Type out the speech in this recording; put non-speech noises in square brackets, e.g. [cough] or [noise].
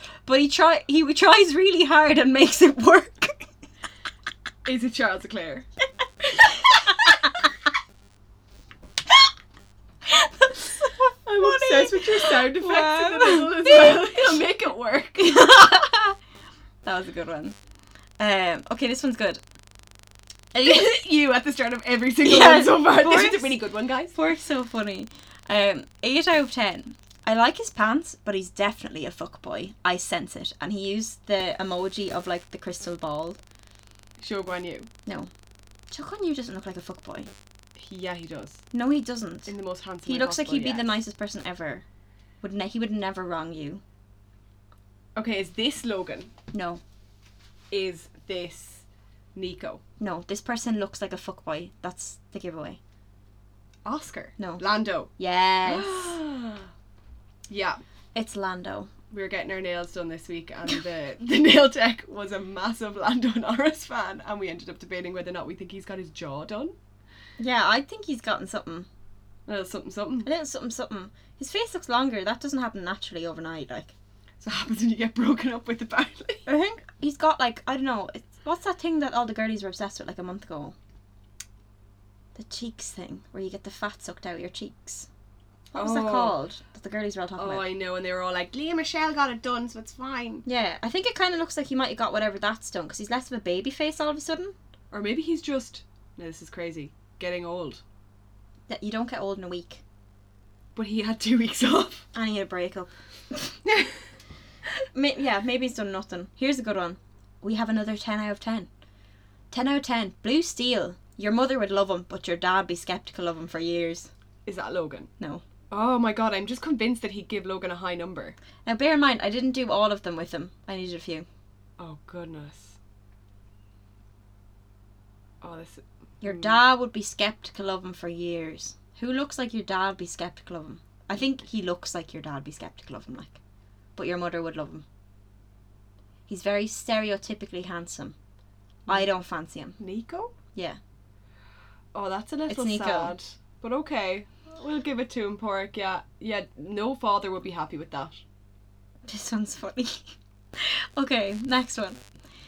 but he try he tries really hard and makes it work. [laughs] [laughs] Is it Charles Leclerc? That's so I'm funny. obsessed with your sound effects in the Wow. middle [laughs] as [laughs] well. He'll make it work. [laughs] that was a good one. Um, okay, this one's good. [laughs] Elise- you at the start of every single Yeah, one so far. This Boris. is a really good one, guys. Fork's so funny. Um, 8 out of 10. I like his pants, but he's definitely a fuckboy. I sense it. And he used the emoji of like the crystal ball. Show Guan Yu. Chokon Yu doesn't look like a fuckboy. He- Yeah, he does. No, he doesn't. In the most handsome He way looks like possible, he'd be yeah. the nicest person ever. Would ne- he would never wrong you. Okay, is this Logan? No, Is this Nico? no, this person looks like a fuckboy. That's the giveaway. Oscar? No. Lando. Yes. [gasps] [gasps] yeah, it's Lando. we were getting our nails done this week, and [laughs] the, the nail tech was a massive Lando Norris fan, and we ended up debating whether or not we think he's got his jaw done. Yeah, I think he's gotten something. A little something, something. A little something, something. His face looks longer. That doesn't happen naturally overnight. Like, So happens when you get broken up with, apparently. I think he's got like I don't know. It's, what's that thing that all the girlies were obsessed with like a month ago? The cheeks thing, where you get the fat sucked out of your cheeks. What was that Oh. called? That the girlies were all talking Oh, about. I know, and they were all like, Leah Michelle got it done, so it's fine. Yeah, I think it kind of looks like he might have got whatever that's done because he's less of a baby face all of a sudden. Or maybe he's just, no, this is crazy, getting old. That you don't get old in a week, But he had two weeks [laughs] [laughs] off. and you need a breakup. May- yeah, maybe he's done nothing. Here's a good one. We have another 10 out of 10. 10 out of 10. Blue Steel. Your mother would love him, but your dad'd be skeptical of him for years. is that Logan? No. Oh my god, I'm just convinced that he'd give Logan a high number. Now, bear in mind, I didn't do all of them with him. I needed a few. Oh goodness. Oh, this. Your Hmm. dad would be skeptical of him for years. Who looks like your dad'd be skeptical of him? I think he looks like your dad'd be skeptical of him, like. But your mother would love him. He's very stereotypically handsome. I don't fancy him. Nico? Yeah. Oh, that's a little It's Nico. sad. But okay, we'll give it to him, Pork. Yeah, yeah. No father would be happy with [laughs] that. This one's funny. [laughs] okay, next one.